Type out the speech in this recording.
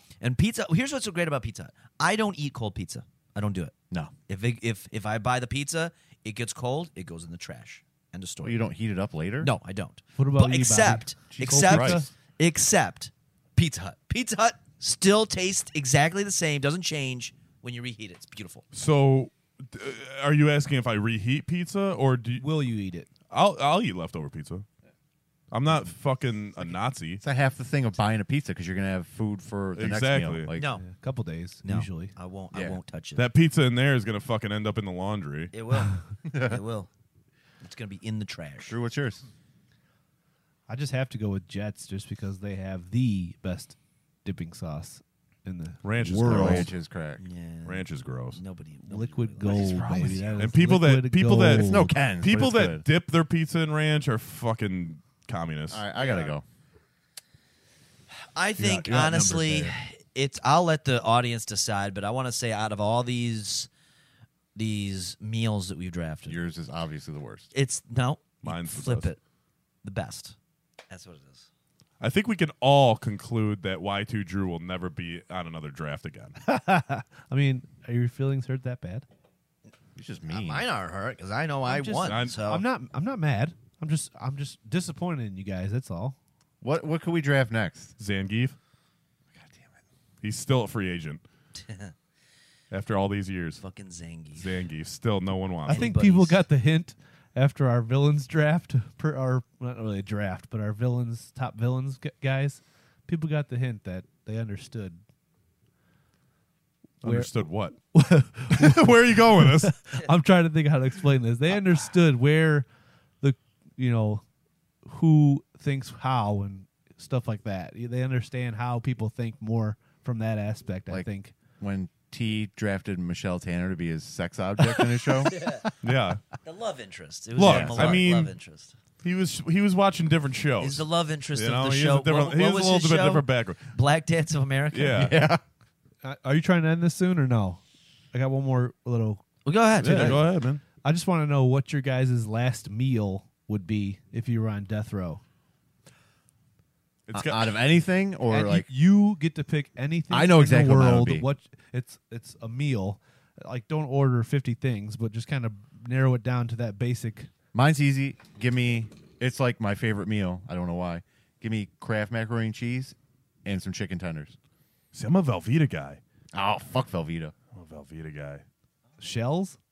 And pizza. Here's what's so great about Pizza Hut. I don't eat cold pizza. I don't do it. No. If it, if if I buy the pizza, it gets cold. It goes in the trash. End of Well, story. you don't heat it up later. No, I don't. What about But you, Bobby? except Cheese except cold pizza? except Pizza Hut. Pizza Hut still tastes exactly the same. Doesn't change when you reheat it. It's beautiful. So, d- are you asking if I reheat pizza or do you, Will you eat it? I'll I'll eat leftover pizza? I'm not fucking a Nazi. It's like half the thing of buying a pizza because you're gonna have food for the next Exactly. meal. Like, No, Yeah, a couple days no, usually. I won't. I Yeah. won't touch it. That pizza in there is gonna fucking end up in the laundry. it will. it will. It's gonna be in the trash. Drew, what's yours? I just have to go with Jets just because they have the best dipping sauce in the Ranch is Ranch gross. is crack. Yeah. Ranch is gross. Nobody. nobody liquid really likes gold, wrong with baby. you? That is And people that liquid people that gold. no cans, but People it's that good. dip their pizza in ranch are fucking communists. All right, I gotta go. I think you're outnumbered honestly, there. it's. I'll let the audience decide, but I want to say out of all these these meals that we've drafted, Yours is obviously the worst. it's no. you Mine's the flip best. it, the best. That's what it is. I think we can all conclude that Y2 Drew will never be on another draft again. I mean, are your feelings hurt that bad? He's just mean. Mine aren't hurt because I know i just- won. I'm- so I'm not. I'm not mad. I'm just. I'm just disappointed in you guys. That's all. What what could we draft next? Zangief. God damn it. He's still a free agent after all these years. fucking Zangief. Zangief. Still, no one wants. I think Anybody's- people got the hint after our villains draft, per our not really a draft, but our villains top villains gu- guys. People got the hint that they understood. him. understood what? Where are you going with this? I'm trying to think how to explain this. They understood where the you know who thinks how and stuff like that. They understand how people think more from that aspect. I Like- think. When T drafted Michelle Tanner to be his sex object in his show, Yeah, The love interest. It was Look, him, a I lot- mean- love interest. he was he was watching different shows. Is the love interest you know, of the he show? has a different, what, he what has was a little his bit show? different background. Black Dance of America. Yeah, Uh, Are you trying to end this soon or no? I got one more little Well, go ahead. Yeah, go ahead, man. I just want to know what your guys' last meal would be if you were on death row. Uh, It's got, out of anything or And you- like you get to pick anything. I know in exactly the what mine would world. be. What it's it's a meal. Like don't order fifty things, but just kind of narrow it down to that basic. mine's easy. Give me it's like my favorite meal. I don't know why. Give me Kraft macaroni and cheese and some chicken tenders. see, I'm a Velveeta guy. Oh fuck Velveeta. I'm a Velveeta guy. Shells.